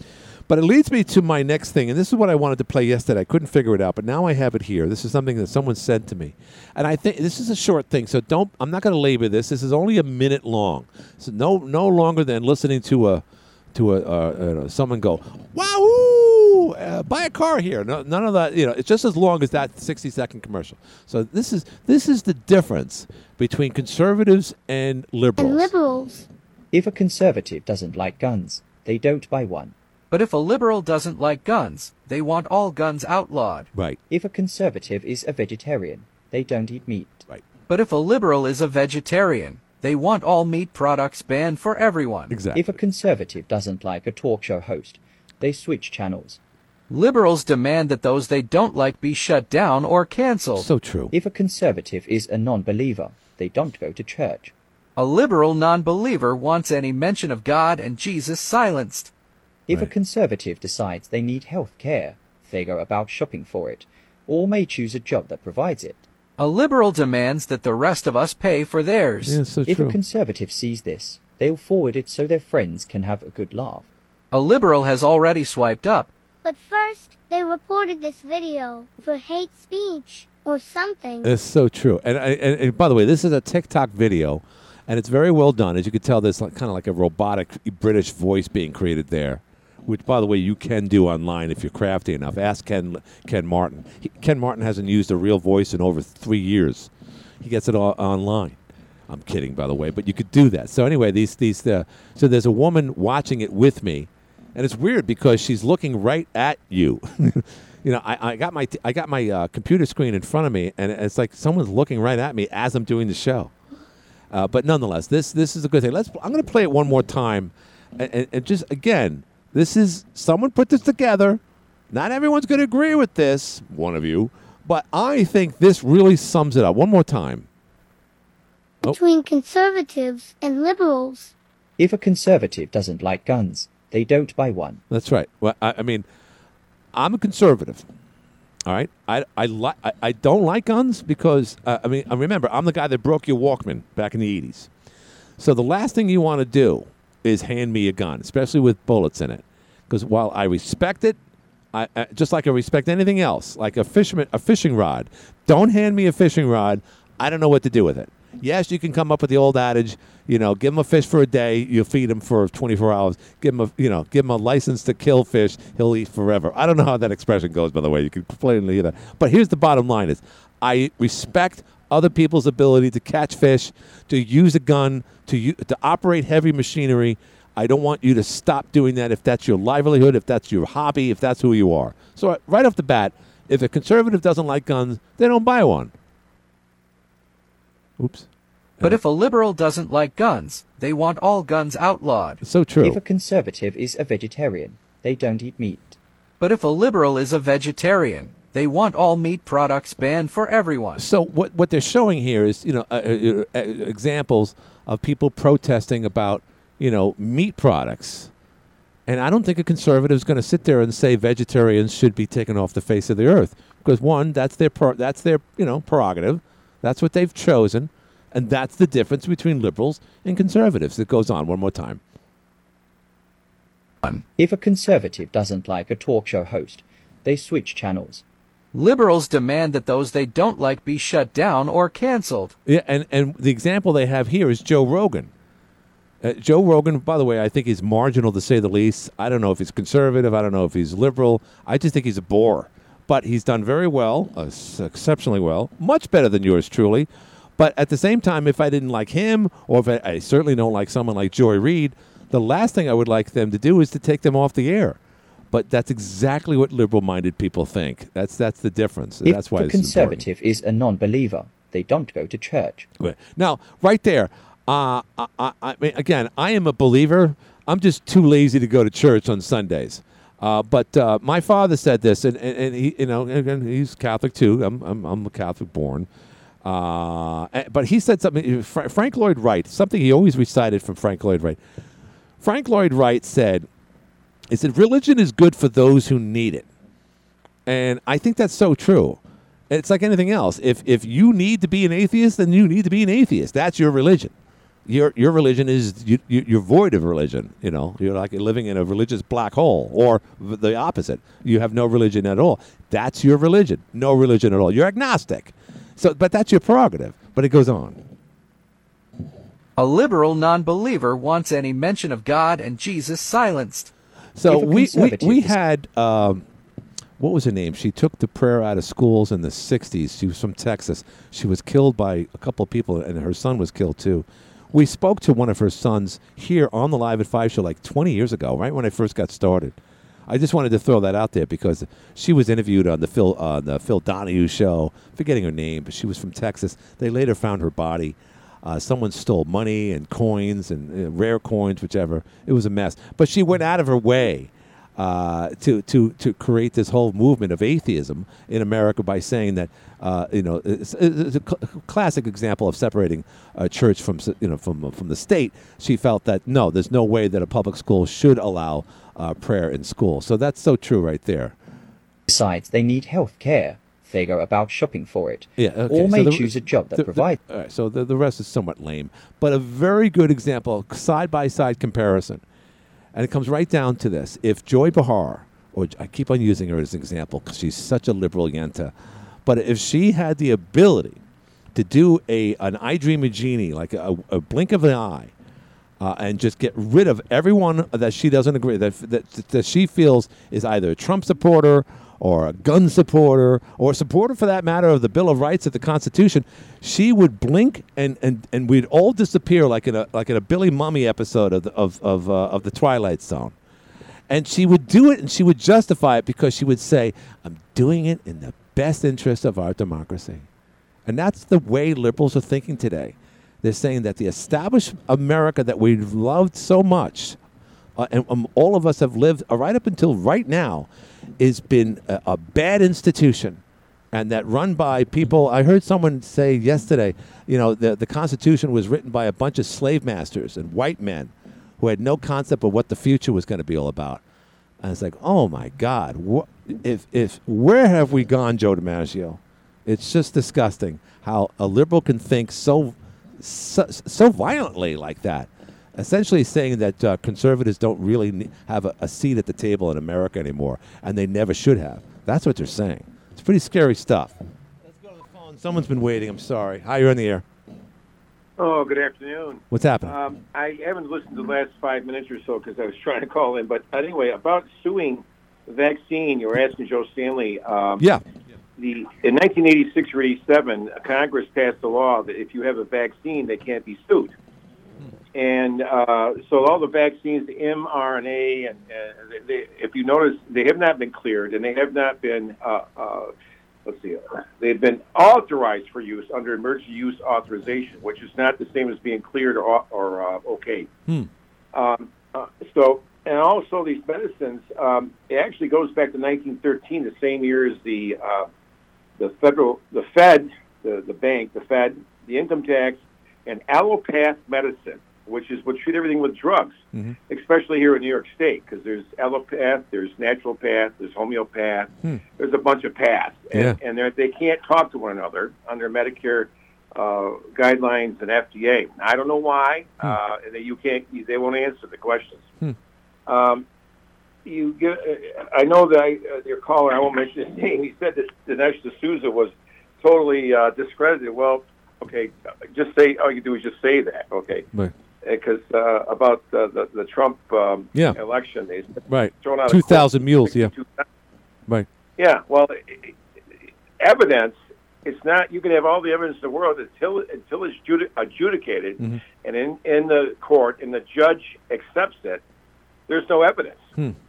But it leads me to my next thing, and this is what I wanted to play yesterday. I couldn't figure it out, but now I have it here. This is something that someone said to me, and I think this is a short thing, so don't. I'm not going to labor this. This is only a minute long, so no no longer than listening to a to a uh, uh, someone go wow uh, buy a car here. No, none of that. You know, it's just as long as that 60 second commercial. So this is this is the difference between conservatives and liberals. And liberals. If a conservative doesn't like guns, they don't buy one. But if a liberal doesn't like guns, they want all guns outlawed. Right. If a conservative is a vegetarian, they don't eat meat. Right. But if a liberal is a vegetarian, they want all meat products banned for everyone. Exactly. If a conservative doesn't like a talk show host, they switch channels. Liberals demand that those they don't like be shut down or canceled. So true. If a conservative is a non-believer, they don't go to church. A liberal non-believer wants any mention of God and Jesus silenced. If a conservative decides they need health care, they go about shopping for it, or may choose a job that provides it. A liberal demands that the rest of us pay for theirs. Yeah, so if true. a conservative sees this, they'll forward it so their friends can have a good laugh. A liberal has already swiped up. But first, they reported this video for hate speech or something. It's so true. And, I- and, and by the way, this is a TikTok video, and it's very well done. As you can tell, there's like, kind of like a robotic British voice being created there, which, by the way, you can do online if you're crafty enough. Ask Ken Ken Martin. He, Ken Martin hasn't used a real voice in over three years. He gets it all online. I'm kidding, by the way, but you could do that. So anyway, these these uh, so there's a woman watching it with me, and it's weird because she's looking right at you. you know, I, I got my I got my uh, computer screen in front of me, and it's like someone's looking right at me as I'm doing the show. Uh, but nonetheless, this this is a good thing. Let's. I'm going to play it one more time, and, and just again, this is someone put this together. Not everyone's going to agree with this. One of you, but I think this really sums it up. One more time. Oh. Between conservatives and liberals. If a conservative doesn't like guns, they don't buy one. That's right. Well, I, I mean, I'm a conservative. All right, I I, li- I, I don't like guns because uh, I mean I remember I'm the guy that broke your Walkman back in the '80s. So the last thing you want to do is hand me a gun, especially with bullets in it, because while I respect it, I, just like I respect anything else, like a fisherman a fishing rod. Don't hand me a fishing rod. I don't know what to do with it. Yes, you can come up with the old adage, you know, give him a fish for a day, you feed him for 24 hours. Give him a, you know, give him a license to kill fish, he'll eat forever. I don't know how that expression goes, by the way. You can plainly hear that. But here's the bottom line: is I respect other people's ability to catch fish, to use a gun, to u- to operate heavy machinery. I don't want you to stop doing that if that's your livelihood, if that's your hobby, if that's who you are. So uh, right off the bat, if a conservative doesn't like guns, they don't buy one. Oops. But if a liberal doesn't like guns, they want all guns outlawed. So true. If a conservative is a vegetarian, they don't eat meat. But if a liberal is a vegetarian, they want all meat products banned for everyone. So what what they're showing here is you know uh, uh, uh, examples of people protesting about you know meat products, and I don't think a conservative is going to sit there and say vegetarians should be taken off the face of the earth because one that's their per- that's their you know prerogative, that's what they've chosen, and that's the difference between liberals and conservatives. It goes on one more time. If a conservative doesn't like a talk show host, they switch channels. Liberals demand that those they don't like be shut down or canceled. Yeah, and, and the example they have here is Joe Rogan. Uh, Joe Rogan, by the way, I think he's marginal to say the least. I don't know if he's conservative. I don't know if he's liberal. I just think he's a bore. But he's done very well, uh, exceptionally well, much better than yours truly. But at the same time, if I didn't like him, or if I, I certainly don't like someone like Joy Reid, the last thing I would like them to do is to take them off the air. But that's exactly what liberal-minded people think. That's that's the difference. If that's why the conservative is a non-believer, they don't go to church. Now, right there, uh, I, I, I mean, again, I am a believer. I'm just too lazy to go to church on Sundays. Uh, but uh, my father said this, and, and, and he, you know, again, he's Catholic too. I'm, I'm, I'm a Catholic born. Uh, but he said something. Fra- Frank Lloyd Wright, something he always recited from Frank Lloyd Wright. Frank Lloyd Wright said, "He said religion is good for those who need it." And I think that's so true. It's like anything else. If if you need to be an atheist, then you need to be an atheist. That's your religion. Your your religion is you, you, you're void of religion. You know, you're like living in a religious black hole, or the opposite. You have no religion at all. That's your religion. No religion at all. You're agnostic. So, but that's your prerogative. But it goes on. A liberal non-believer wants any mention of God and Jesus silenced. So we, we we had um, what was her name? She took the prayer out of schools in the '60s. She was from Texas. She was killed by a couple of people, and her son was killed too. We spoke to one of her sons here on the Live at Five show like 20 years ago, right when I first got started. I just wanted to throw that out there because she was interviewed on the Phil uh, the Phil Donahue show. Forgetting her name, but she was from Texas. They later found her body. Uh, someone stole money and coins and uh, rare coins, whichever. It was a mess. But she went out of her way uh, to to to create this whole movement of atheism in America by saying that uh, you know it's, it's a cl- classic example of separating a church from you know from from the state. She felt that no, there's no way that a public school should allow uh, prayer in school. So that's so true right there. Besides, they need health care. They go about shopping for it. Yeah, okay. Or so the- choose a job that the- the- provides. all right, so the, the rest is somewhat lame, but a very good example, side by side comparison, and it comes right down to this: if Joy Behar, or I keep on using her as an example because she's such a liberal yenta, but if she had the ability to do a an I Dream a Jeannie, like a, a blink of an eye, uh, and just get rid of everyone that she doesn't agree that, that that she feels is either a Trump supporter or a gun supporter or a supporter for that matter of the Bill of Rights of the Constitution, she would blink and, and, and we'd all disappear like in a like in a Billy Mumy episode of the, of of, uh, of the Twilight Zone. And she would do it and she would justify it because she would say, I'm doing it in the best interest of our democracy. And that's the way liberals are thinking today. They're saying that the established America that we've loved so much, uh, and um, all of us have lived uh, right up until right now, has been a, a bad institution, and that run by people. I heard someone say yesterday, you know, the the Constitution was written by a bunch of slave masters and white men who had no concept of what the future was going to be all about. And it's like, oh my God, wh- if if where have we gone, Joe DiMaggio? It's just disgusting how a liberal can think so so, so violently like that. Essentially saying that uh, conservatives don't really have a, a seat at the table in America anymore, and they never should have. That's what they're saying. It's pretty scary stuff. Let's go to the phone. Someone's been waiting. I'm sorry. Hi, you're on the air. Oh, good afternoon. What's happening? Um, I haven't listened to the last five minutes or so because I was trying to call in. But anyway, about suing the vaccine, you were asking Joe Stanley. Um, yeah. The in 1986 or 87, Congress passed a law that if you have a vaccine, they can't be sued. And uh, so all the vaccines, the mRNA, and uh, they, they, if you notice, they have not been cleared, and they have not been. Uh, uh, let's see, they've been authorized for use under emergency use authorization, which is not the same as being cleared or, or uh, okay. Hmm. Um, uh, so, and also these medicines, um, it actually goes back to 1913, the same year as the uh, the federal, the Fed, the the bank, the Fed, the income tax, and allopath medicine, which is what treat everything with drugs, Mhm. especially here in New York State, because there's allopath, there's naturopath, there's homeopath, Hmm. there's a bunch of paths, and, Yeah. and they're, can't talk to one another under Medicare uh, guidelines and FDA. I don't know why. Uh, and that you can't. They won't answer the questions. Hmm. Um, you get. Uh, I know that I, uh, your caller. I won't mention his name. He said that Dinesh D'Souza was totally uh, discredited. Well, okay, uh, just say. All you do is just say that. Okay. Right. Because uh, about uh, the the Trump um, Yeah. election, they Right. thrown out Two thousand mules. Yeah. 62,000. Right. Yeah, well, evidence. It's not. You can have all the evidence in the world until until it's judi- adjudicated, Mhm. and in in the court, and the judge accepts it. There's no evidence. Hmm.